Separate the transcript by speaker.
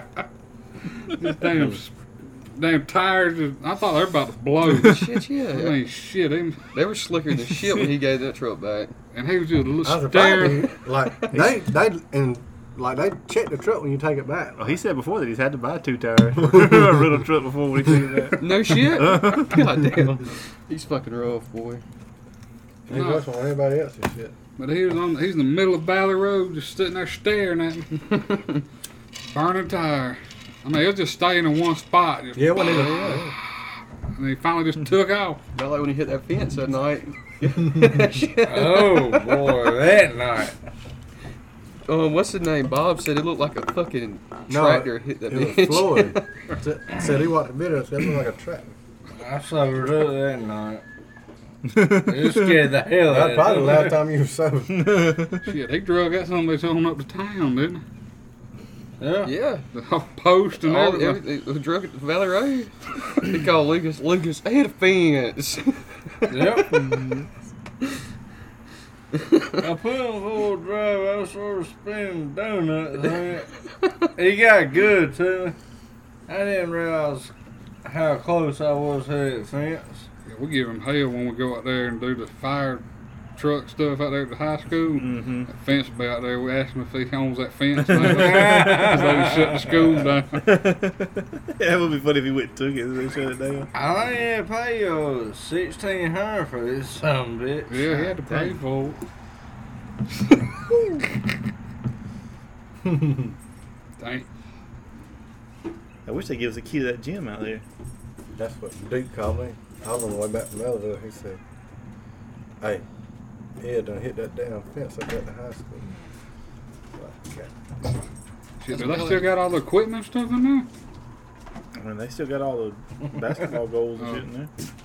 Speaker 1: This damn, damn tires. Just, I thought they were about to blow.
Speaker 2: Shit, yeah.
Speaker 1: I mean, shit. Him,
Speaker 2: They were slicker than shit when he gave that truck back.
Speaker 1: and he was just
Speaker 3: I
Speaker 1: l-
Speaker 3: was
Speaker 1: staring.
Speaker 3: surprised. he- Like they, they, and like they check the truck when you take it back.
Speaker 2: Oh,
Speaker 4: Well, Oh, he said before that he's had to buy two tires for a rental truck before we did that.
Speaker 2: No shit. God damn. He's fucking rough, boy.
Speaker 3: He's worse than anybody else and shit.
Speaker 1: But he was on. He's in the middle of Valley Road, just sitting there staring at me, burning tire. I mean, it was just staying in one spot. Just,
Speaker 3: Yeah, wasn't even. Yeah.
Speaker 1: And he finally just took off.
Speaker 2: Not like when he hit that fence that night.
Speaker 5: Oh boy, that night.
Speaker 2: Uh, what's his name? Bob said it looked like a fucking
Speaker 3: No,
Speaker 2: tractor hit that
Speaker 3: It
Speaker 2: bitch.
Speaker 3: was Floyd. Said- Said he walked the video. Said it looked like a tractor.
Speaker 5: I sobered up that night. It scared the hell out of
Speaker 3: That's
Speaker 5: me.
Speaker 3: probably the last time you were sober.
Speaker 1: Shit, they drug that somebody took him up to town, didn't they?
Speaker 5: Yeah.
Speaker 2: yeah.
Speaker 1: The whole post and
Speaker 2: All,
Speaker 1: everything.
Speaker 2: everything, the drug at the Valley Road. he called Lucas. Lucas, he hit a fence.
Speaker 5: Yep. I put him four drive. I was sort of spinning donuts. on it. He got good to me. I didn't realize how close I was to that fence.
Speaker 1: Yeah, we give him hell when we go out there and do the fire truck stuff out there at the high school.
Speaker 4: Mm-hmm.
Speaker 1: That fence be out there. We asked him if he owns that fence. now. 'Cause they was shutting the school down.
Speaker 4: yeah, it would be funny if he went and took it and they shut it down.
Speaker 5: I only had to pay you sixteen hundred for this some bitch.
Speaker 1: Yeah, he had to pay for it. Dang.
Speaker 4: I wish they give us a key to that gym out there.
Speaker 3: That's what Duke called me. I was on the way back from Melville. He said, "Hey, Ed done hit that damn fence up at the high school." Like, God
Speaker 1: Shit, do they still got all the equipment and stuff in there?
Speaker 4: I mean, they still got all the basketball goals and shit in there.